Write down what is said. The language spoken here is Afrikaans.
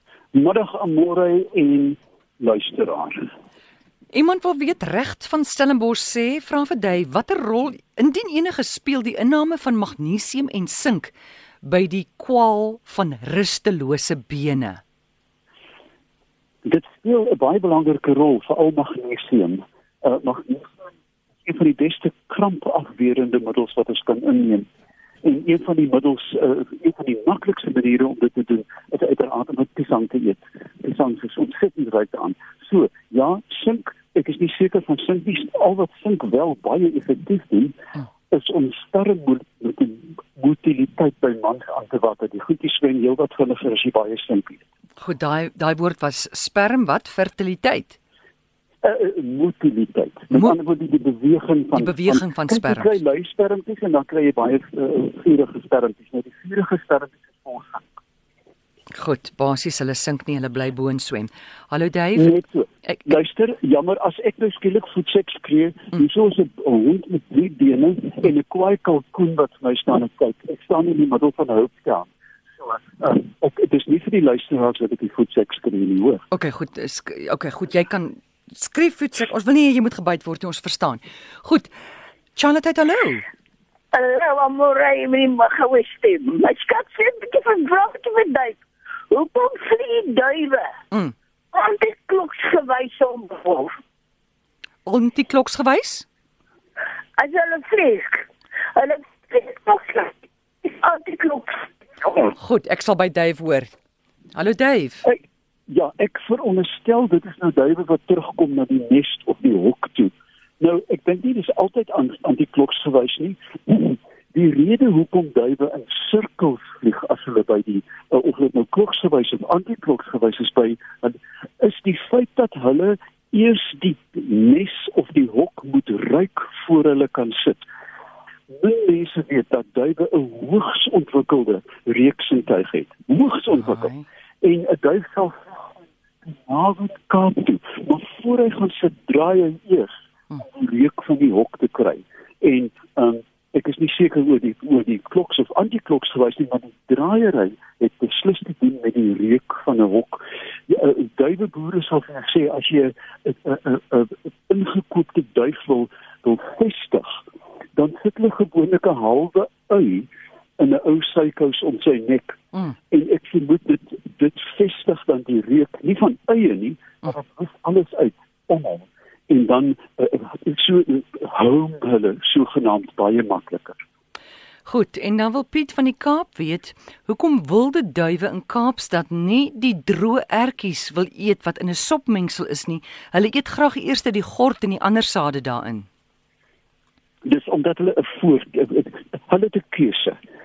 Middag Amore en luisteraar. Iemand wil weet regt van Stellenbosch sê, vra vir Dave, watter rol indien enige speel die inname van magnesium en sink by die kwaal van rustelose bene? Dit speel 'n baie belangrike rol vir al magnesium. Uh, magnesium is een van die beste krampafwerende middels wat ons kan inneem en een van die middels uh, een van die maklikste maniere om dit te doen is uiteraard om pisang te eet. Pisang is ontsettend ryk aan. So, ja, sink, ek is nie seker van sink nie, al wat sink wel baie effektief doen is om sterre met die motiliteit by mans aan te wat dat die goedjies swem heelwat vinniger as jy baie sink eet. Goed, daai daai woord was sperm wat fertiliteit. Uh, motiliteit. Met Mo ander woorde die beweging van die beweging van, van sperms. Jy kry luispermpies en dan kry jy baie uh, vurige spermpies. Nou die vurige spermpies is volsang. Goed, basies hulle sink nie, hulle bly bo en swem. Hallo Dave. Net so. Ek, Luister, jammer as ek nou skielik voetseks skree, mm. hier so 'n hond met drie bene en 'n kwaai kalkoen wat my staan en kyk. Ek staan in die middel van 'n hoopkamer. Uh, ek dit is nie vir die luisteraars wat ek die voetseks skree nie, hoor. Okay, goed. Okay, goed. Jy kan skryf voetsek. Ons wil nie jy moet gebyt word nie, ons verstaan. Goed. Charlotte, hallo. Hallo, amore, my goue stem. My skat sê 'n bietjie van drafte met duif. Hoe kom vlieg duwe? Mm. Want dit kloks gewys om voor. En die kloks gewys? As hulle vlieg. Hulle vlieg kloks. Die kloks. Goed, ek sal by Dave hoor. Hallo Dave. Hey. Ja, ek veronderstel dit is nou duwe wat terugkom na die nes of die hok toe. Nou, ek dink nie dis altyd aan aan die kloks gewys nie. Die rede hoekom duwe in sirkels vlieg as hulle by die uh, of dit nou kloks gewys of anti-kloks gewys is by is die feit dat hulle eers die nes of die hok moet ruik voor hulle kan sit. Min mense weet dat duwe 'n hoogs ontwikkelde reuksintuig het. Hoogs ontwikkeld. En 'n duif sal naby Kaap toe. Maar voor hy gaan sit, draai hy eers om die reuk van die hok te kry. En um, ek is nie seker oor die oor die kloks of anti-kloks gewys nie, maar die draaiery het beslis te doen met die reuk van 'n hok. Die uh, duiweboere sal vir sê as jy 'n 'n ingekoopte duif wil wil vestig, dan sit hulle gewoonlik 'n halwe ui in 'n ou sykous om sy nek. Mm. En ek vermoed dit dit vestig dan die reuk nie van eie nie, maar dit is alles uit om hom. En dan uh, so uh, hou hulle sogenaamd baie makliker. Goed, en dan wil Piet van die Kaap weet, hoekom wilde duwe in Kaapstad nie die droë ertjies wil eet wat in 'n sopmengsel is nie. Hulle eet graag eers die gort en die ander sade daarin. Dis omdat hulle 'n voor hulle te keuse